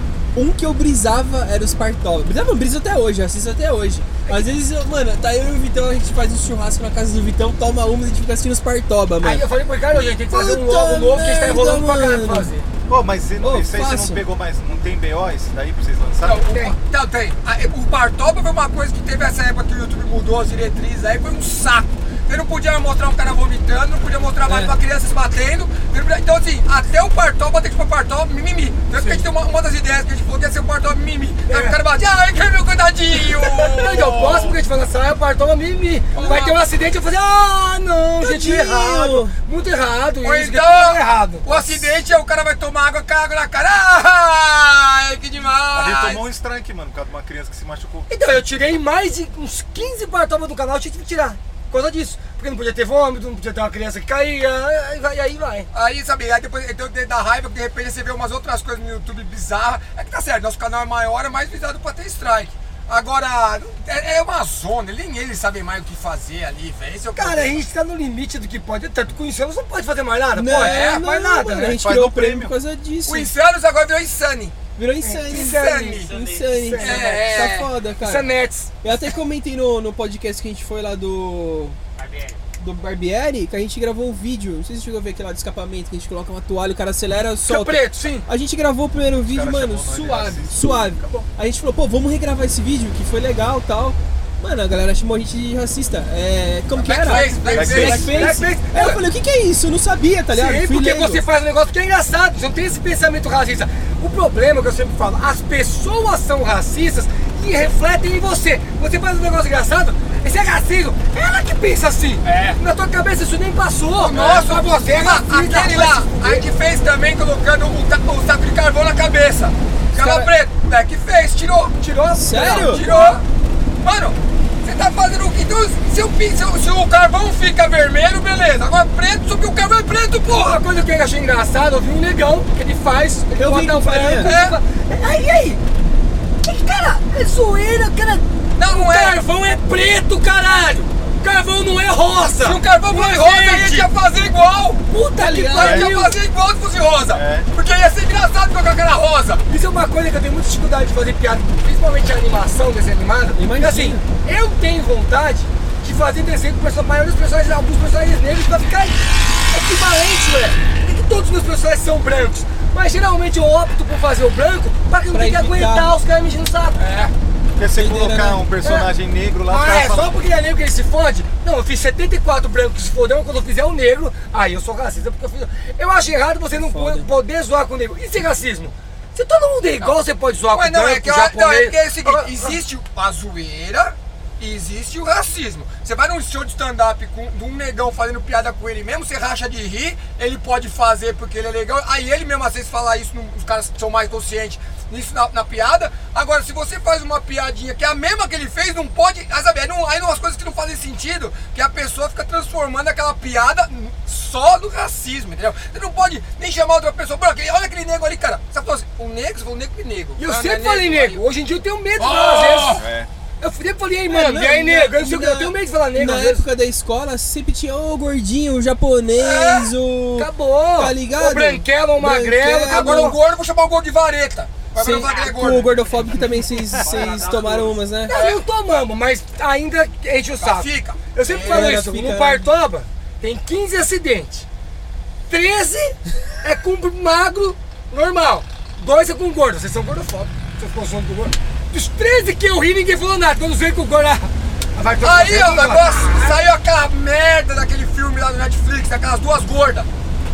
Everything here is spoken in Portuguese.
um que eu brisava era os Partol. Brisava, briso até hoje, eu assisto até hoje. Às vezes, eu- mano, tá eu e o Vitão, a gente faz um churrasco na casa do Vitão, toma uma e a gente fica assistindo os Partoba, mano. Aí eu falei pro Ricardo, gente, tem que fazer um Puta logo novo que a gente tá merda, enrolando pra caralho pra mano. fazer. Pô, mas você- Ô, isso aí você fácil. não pegou mais, não tem BO isso daí pra vocês lançarem? Não, tem. Tem. Então, tem. A- O Bartoba foi uma coisa que teve essa época que o YouTube mudou as diretrizes, aí foi um saco. Você não podia mostrar um cara vomitando, não podia mostrar mais É. uma criança se batendo. você não podia- Então, assim, até o Bartoba tem que ser o Bartoba mimimi. Tanto que a gente tem uma, uma das ideias que a gente falou que ia ser o Bartoba mimimi. Aí o cara bate, ai, que meu coitadinho! Não, então, o próximo que a gente vai lançar é o Partoma Mimi. Vai ter um acidente, eu vou fazer, ah, não, gente, Tadinho. errado. Muito errado. Ou isso, que então, tudo errado. o acidente é o cara vai tomar água, cai água na cara. Ah, Ai, que A gente demais! tomou um strike, mano, por causa de uma criança que se machucou. Então, eu tirei mais de uns 15 Partoma do canal, eu tive que tirar. Por causa disso. Porque não podia ter vômito, não podia ter uma criança que caía, e vai- e aí vai. Aí, sabe, aí depois então, dentro da raiva, que de repente você vê umas outras coisas no YouTube bizarras. É que tá certo, nosso canal é maior, é mais visado pra ter strike. Agora, é, é uma zona, nem eles sabem mais o que fazer ali, velho. Esse é o Cara, a gente tá no limite do que pode. Tanto com isso, você não pode fazer mais nada, Não, pode? É, não, mais nada, mano, né? A gente Faz criou o o prêmio prêmio. por causa disso. o Insanos agora virou Insane. Virou insane. Insane. Insane. Insane. É, Tá É. foda, cara. Isso é Nets. Eu até comentei no, no podcast que a gente foi lá do. Barbieri. Do Barbieri, que a gente gravou um vídeo. Não sei se você chegou a ver aquele lá de escapamento, que a gente coloca uma toalha, o cara acelera, Fica solta. preto, sim. A gente gravou o primeiro vídeo, cara mano, assim, chamou nós de suave, Tá racista. suave. A gente falou, pô, vamos regravar esse vídeo, que foi legal tal. Mano, a galera chamou a gente de racista. É. Como que era? Blackface, blackface. Blackface. Blackface. Aí eu falei, o que, que é isso? Eu não sabia, tá ligado? Sim, Fui porque lendo. você faz um negócio que é engraçado, você não tem esse pensamento racista. O problema é que eu sempre falo, as pessoas são racistas e refletem em você. Você faz um negócio engraçado, esse é racismo, ela que pensa assim. É. Na tua cabeça isso nem passou. Nossa, Mas você é racista, aquele vai lá. se fuder. A gente fez também colocando um, ta- um saco de carvão na cabeça. Cara cara- preto, é que fez, tirou. Tirou? Sério? Tirou. Mano, você tá fazendo o que? Então, se, o pi- se o- se o carvão fica vermelho, beleza. Agora preto, só que o carvão é preto, Uma porra. coisa que eu achei engraçado, eu vi um negão que ele faz, ele Eu vi bota que um faria. branco. É. Aí, aí? Que cara, é zoeira, cara. Não, não o é. carvão é preto, caralho! Carvão não é rosa! Se o carvão fosse Não é rosa, a gente verde. é ia fazer igual. Puta Tá que A gente ia pariu! fazer igual se fosse rosa. Porque ia ser engraçado colocar aquela rosa. Isso é uma coisa que eu tenho muita dificuldade de fazer piada, principalmente a animação, desenho animado. Imagina. Assim, eu tenho vontade de fazer desenho com a maioria dos personagens, alguns personagens negros, pra ficar equivalente, ué. Por que que todos os meus personagens são brancos? Mas geralmente eu opto por fazer o branco pra que eu não Pra tenha que evitar. aguentar os caras me enchendo o saco. Porque você Entenderam, colocar né? um personagem negro lá, tá Ah, pra é só porque ele é negro que ele se fode? Não, eu fiz 74 brancos que se foderam, quando eu fizer um negro, aí eu sou racista porque eu fiz. Eu acho errado você não Foda. po- poder zoar com o negro. Isso é racismo. Se todo mundo é igual, você pode zoar Mas com o não, branco, é que eu- não, é japonês. Ah, porque é o seguinte, Agora, existe a zoeira e existe o racismo. Você vai num show de stand-up com de um negão fazendo piada com ele mesmo, você racha de rir, ele pode fazer porque ele é legal, aí ele mesmo às vezes fala isso, não- os caras são mais conscientes nisso na, na piada. Agora, se você faz uma piadinha que é a mesma que ele fez, não pode. ah, Sabe, aí, não, aí umas coisas que não fazem sentido, que a pessoa fica transformando aquela piada n- só no racismo, entendeu? Você não pode nem chamar outra pessoa, "Bro, aquele- olha aquele nego ali, cara. Você falou assim, o negro, você falou negro que negro. E eu Ah, não é sempre falei negro. negro. Hoje em dia eu tenho medo de Oh! falar às vezes. É. Eu sempre falei, aí, Mano, mano, e aí, na- negro? Eu, não sei o que, eu na- tenho medo de falar negro Na às vezes. época da escola, sempre tinha o gordinho, o japonês, o. Ah, Acabou. Tá ligado? O branquelo, é o magrelo, Branquelo. Agora acabou. o gordo, eu vou chamar o gordo de vareta. Vai Cê- pra não falar que ele é com o gordo. gordofóbico também vocês vocês tomaram umas, né? Nós não tomamos, mas ainda é enche o saco. fica. Eu sempre É, falo ainda isso, fica. no Partoba tem 15 acidentes. 13 é com magro normal. Dois é com gordo. Vocês são gordofóbicos. Vocês ficam zoando um com gordo. Dos 13 que eu ri, ninguém falou nada. Quando veio com o gordo, ah, vai tomar Aí, banho, ó, vamos lá. negócio, saiu aquela merda daquele filme lá do Netflix, daquelas duas gordas.